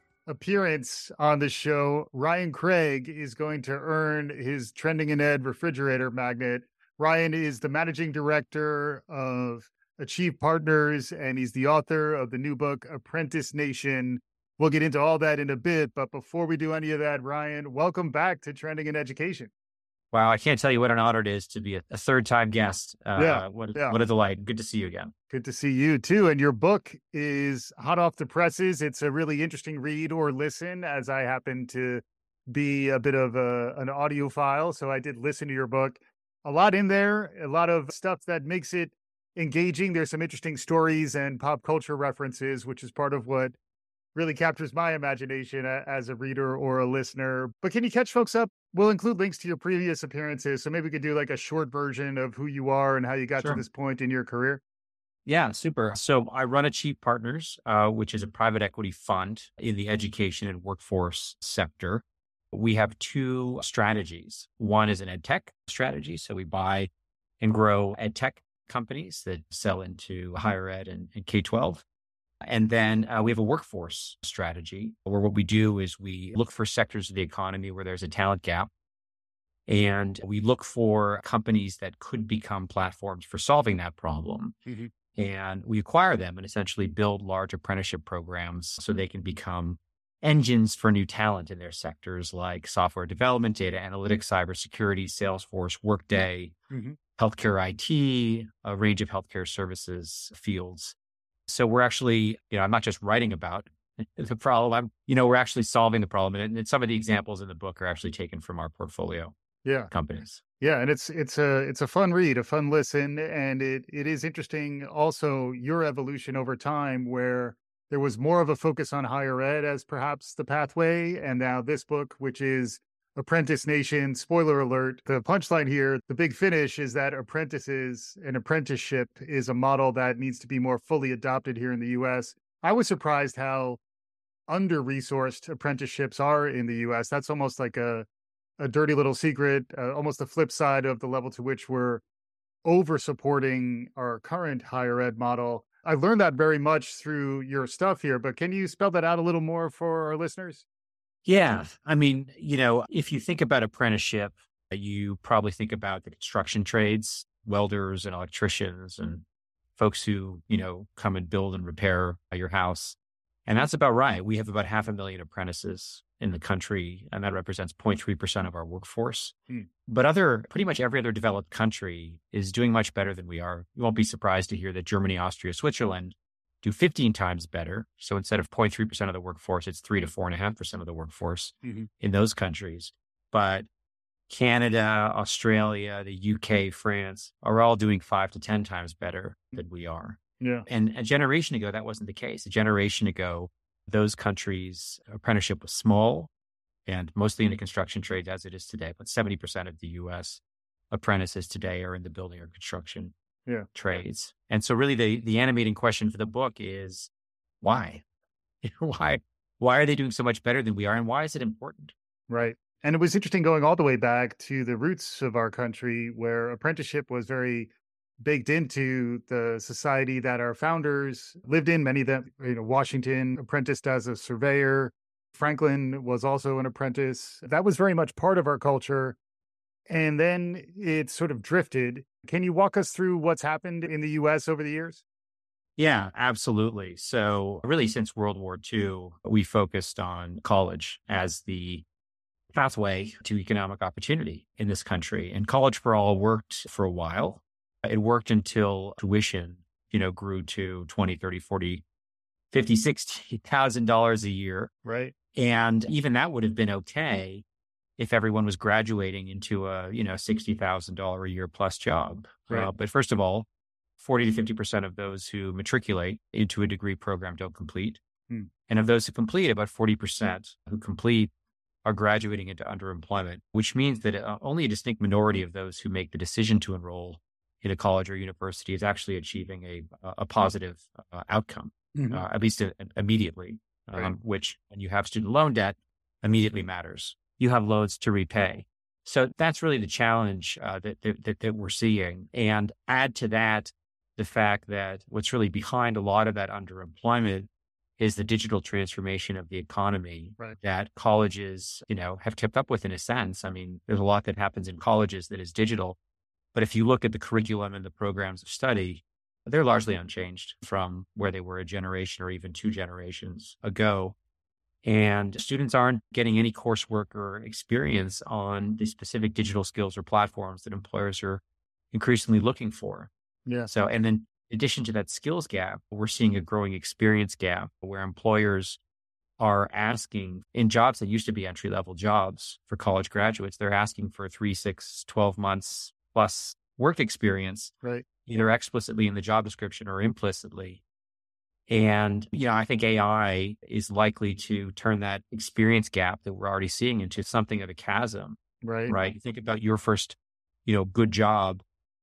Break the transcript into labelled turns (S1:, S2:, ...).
S1: appearance on the show. Ryan Craig is going to earn his Trending in Ed refrigerator magnet. Ryan is the managing director of Achieve Partners, and he's the author of the new book, Apprentice Nation. We'll get into all that in a bit. But before we do any of that, Ryan, welcome back to Trending in Education.
S2: Wow, I can't tell you what an honor it is to be a, a third time guest. Uh,
S1: yeah,
S2: what,
S1: yeah.
S2: what a delight. Good to see you again.
S1: Good to see you too. And your book is hot off the presses. It's a really interesting read or listen, as I happen to be a bit of a, an audiophile. So I did listen to your book. A lot in there, a lot of stuff that makes it engaging. There's some interesting stories and pop culture references, which is part of what really captures my imagination as a reader or a listener. But can you catch folks up? We'll include links to your previous appearances. So maybe we could do like a short version of who you are and how you got
S2: Sure.
S1: to this point in your career.
S2: Yeah, super. So I run Achieve Partners, uh, which is a private equity fund in the education and workforce sector. We have two strategies. One is an ed tech strategy. So we buy and grow ed tech companies that sell into higher ed and, and K 12. And then uh, we have a workforce strategy where what we do is we look for sectors of the economy where there's a talent gap. And we look for companies that could become platforms for solving that problem.
S1: Mhm.
S2: And we acquire them and essentially build large apprenticeship programs so they can become engines for new talent in their sectors like software development, data analytics, cybersecurity, Salesforce, Workday,
S1: Mhm.
S2: healthcare IT, a range of healthcare services fields. So we're actually, you know, I'm not just writing about the problem. I'm, you know, we're actually solving the problem. And, and some of the mm-hmm. examples in the book are actually taken from our portfolio
S1: Yeah.
S2: companies.
S1: Yeah, and it's it's a it's a fun read, a fun listen, and it it is interesting also your evolution over time where there was more of a focus on higher ed as perhaps the pathway, and now this book, which is Apprentice Nation. Spoiler alert: the punchline here, the big finish, is that apprentices and apprenticeship is a model that needs to be more fully adopted here in the U.S. I was surprised how under resourced apprenticeships are in the U.S. That's almost like a a dirty little secret, uh, almost the flip side of the level to which we're over supporting our current higher ed model. I learned that very much through your stuff here, but can you spell that out a little more for our listeners?
S2: Yeah. I mean, you know, if you think about apprenticeship, you probably think about the construction trades, welders and electricians and folks who, you know, come and build and repair your house. And that's about right. We have about half a million apprentices in the country, and that represents 0.3% of our workforce.
S1: Hmm.
S2: But other, pretty much every other developed country is doing much better than we are. You won't be surprised to hear that Germany, Austria, Switzerland do 15 times better. So instead of 0.3% of the workforce, it's three to four and a half percent of the workforce
S1: Mhm.
S2: in those countries. But Canada, Australia, the UK, France are all doing five to 10 times better than we are.
S1: Yeah.
S2: And a generation ago, that wasn't the case. A generation ago, those countries' apprenticeship was small and mostly in the construction trades as it is today. But 70% of the US apprentices today are in the building or construction
S1: Yeah.
S2: trades. And so really the, the animating question for the book is why? why? Why are they doing so much better than we are? And why is it important?
S1: Right. And it was interesting going all the way back to the roots of our country where apprenticeship was very baked into the society that our founders lived in. Many of them, you know, Washington apprenticed as a surveyor. Franklin was also an apprentice. That was very much part of our culture. And then it sort of drifted. Can you walk us through what's happened in the US over the years?
S2: Yeah, absolutely. So, really, since World War II, we focused on college as the pathway to economic opportunity in this country. And College for All worked for a while. It worked until tuition, you know, grew to 20, 30, 40, 50, 60,000 dollars a year.
S1: Right.
S2: And even that would have been okay if everyone was graduating into a, you know, $60,000 a year plus job.
S1: Right.
S2: Uh, but first of all, 40 to 50% of those who matriculate into a degree program don't complete.
S1: Hmm.
S2: And of those who complete, about 40% who complete are graduating into underemployment, which means that uh, only a distinct minority of those who make the decision to enroll in a college or university is actually achieving a, a positive uh, outcome,
S1: Mhm.
S2: uh, at least uh, immediately, um,
S1: Right.
S2: which when you have student loan debt immediately matters. You have loans to repay. So that's really the challenge uh, that, that, that that we're seeing. And add to that the fact that what's really behind a lot of that underemployment is the digital transformation of the economy
S1: right.
S2: that colleges, you know, have kept up with in a sense. I mean, there's a lot that happens in colleges that is digital. But if you look at the curriculum and the programs of study, they're largely unchanged from where they were a generation or even two generations ago. And students aren't getting any coursework or experience on the specific digital skills or platforms that employers are increasingly looking for.
S1: Yeah.
S2: So, and then in addition to that skills gap, we're seeing a growing experience gap where employers are asking in jobs that used to be entry level jobs for college graduates, they're asking for three, six, 12 months plus work experience,
S1: right.
S2: either explicitly in the job description or implicitly. And, you know, I think AI is likely to turn that experience gap that we're already seeing into something of a chasm.
S1: Right.
S2: Right. You think about your first, you know, good job